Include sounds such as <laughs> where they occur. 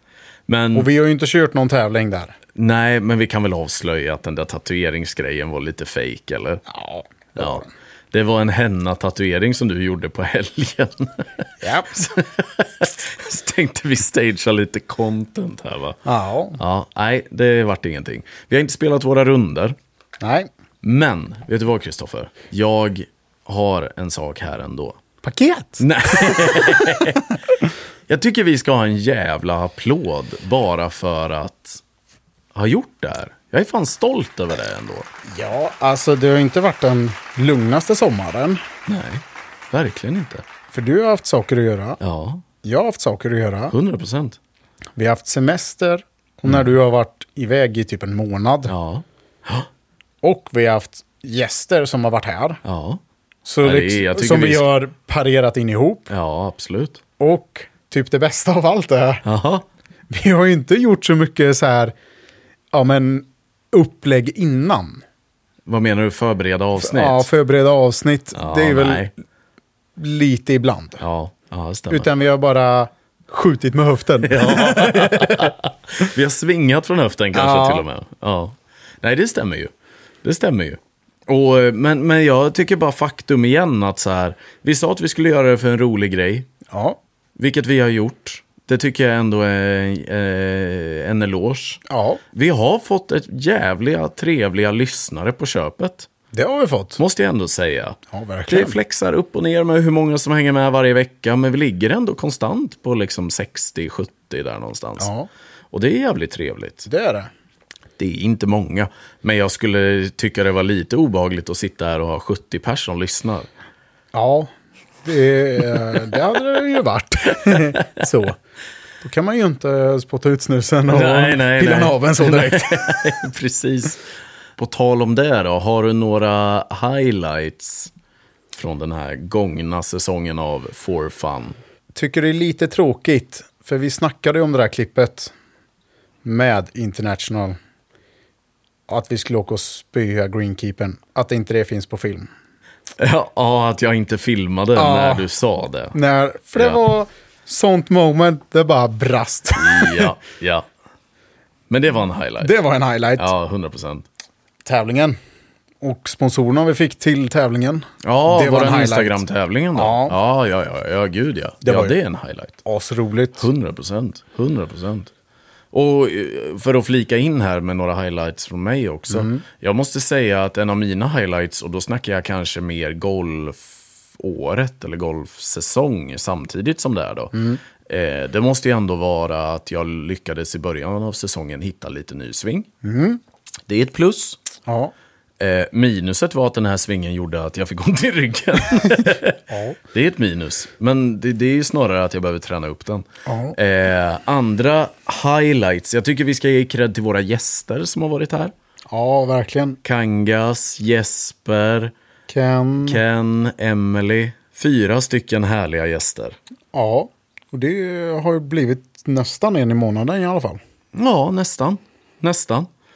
Men, Och vi har ju inte kört någon tävling där. nej, men vi kan väl avslöja att den där tatueringsgrejen var lite fejk, eller? Ja. Ja. Det var en henna-tatuering som du gjorde på helgen. <laughs> Ja. Så tänkte vi stagea lite content här va? ja. Ja, nej, det vart ingenting. Vi har inte spelat våra runder. Nej. Men, vet du vad Kristoffer? Jag har en sak här ändå. Paket? Nej. <laughs> Jag tycker vi ska ha en jävla applåd bara för att ha gjort det här. Jag är fan stolt över det ändå. Ja, alltså det har ju inte varit den lugnaste sommaren. Nej. Verkligen inte. För du har haft saker att göra. Ja, Jag har haft saker att göra. 100 procent. Vi har haft semester. Och när du har varit iväg i typ en månad. Ja, Och vi har haft gäster som har varit här. ja, Så Ja, det är- liksom- jag tycker som vi, vi- har parerat in ihop. ja, absolut. Och typ det bästa av allt är. <laughs> Jaha, Vi har ju inte gjort så mycket så här. Ja men upplägg innan. vad menar du förbereda avsnitt? Ja, förbereda avsnitt. Ja, det är väl nej. lite ibland. Ja, ja, det stämmer. Utan vi har bara skjutit med höften. Vi har svingat från höften kanske Ja. till och med. Ja. Nej, det stämmer ju. Det stämmer ju. Och, eh, men, men jag tycker bara faktum igen att så här, vi sa att vi skulle göra det för en rolig grej, <laughs> Ja, vilket vi har gjort. Det tycker jag ändå är eh, en eloge. ja Vi har fått ett jävliga trevliga lyssnare på köpet, det har vi fått. måste jag ändå säga. Ja, Det verkligen. flexar upp och ner med hur många som hänger med varje vecka, men vi ligger ändå konstant på liksom 60-70 där någonstans. Ja, Och det är jävligt trevligt. det är det. Det är inte många, men jag skulle tycka det var lite obehagligt att sitta här och ha 70 personer som lyssnar. Ja, det, eh, det hade det ju varit. <laughs> Så. Då kan man ju inte spotta ut snusen och Nej, nej, pilla nej. naveln så direkt. <laughs> Precis. På tal om det då, har du några highlights från den här gångna säsongen av For Fun? <laughs> Tycker det är lite tråkigt, för vi snackade ju om det där klippet med International. Att vi skulle åka och spöa Greenkeepern. Att inte det finns på film. Ja, att jag inte filmade Ja. när du sa det. När, för det Ja. var sånt moment, det bara brast. <laughs> Ja, ja. Men det var en highlight. Det var en highlight. Ja, 100 procent. tävlingen. Och sponsorerna vi fick till tävlingen. Ja, Det var, var en den highlight. Instagram-tävlingen då? Ja. ja, ja, ja, ja gud ja. Det ja, var ju- det är en highlight. Asroligt. 100 procent. 100 procent. Och eh, för att flika in här med några highlights från mig också. Jag måste säga att en av mina highlights, och då snackar jag kanske mer golfåret eller golfsäsong samtidigt som det är då. Eh, det måste ju ändå vara att jag lyckades i början av säsongen hitta lite ny sving. Det är ett plus. Ja. Eh, minuset var att den här svingen gjorde att jag fick ont i ryggen. <laughs> Det är ett minus. Men det, det är ju snarare att jag behöver träna upp den. Ja. Eh, andra highlights. Jag tycker vi ska ge cred till våra gäster som har varit här. ja, verkligen. Kangas, Jesper, Ken. Ken, Emily. Fyra stycken härliga gäster. Ja. Och det har ju blivit nästan en i månaden i alla fall. Ja, nästan. Nästan.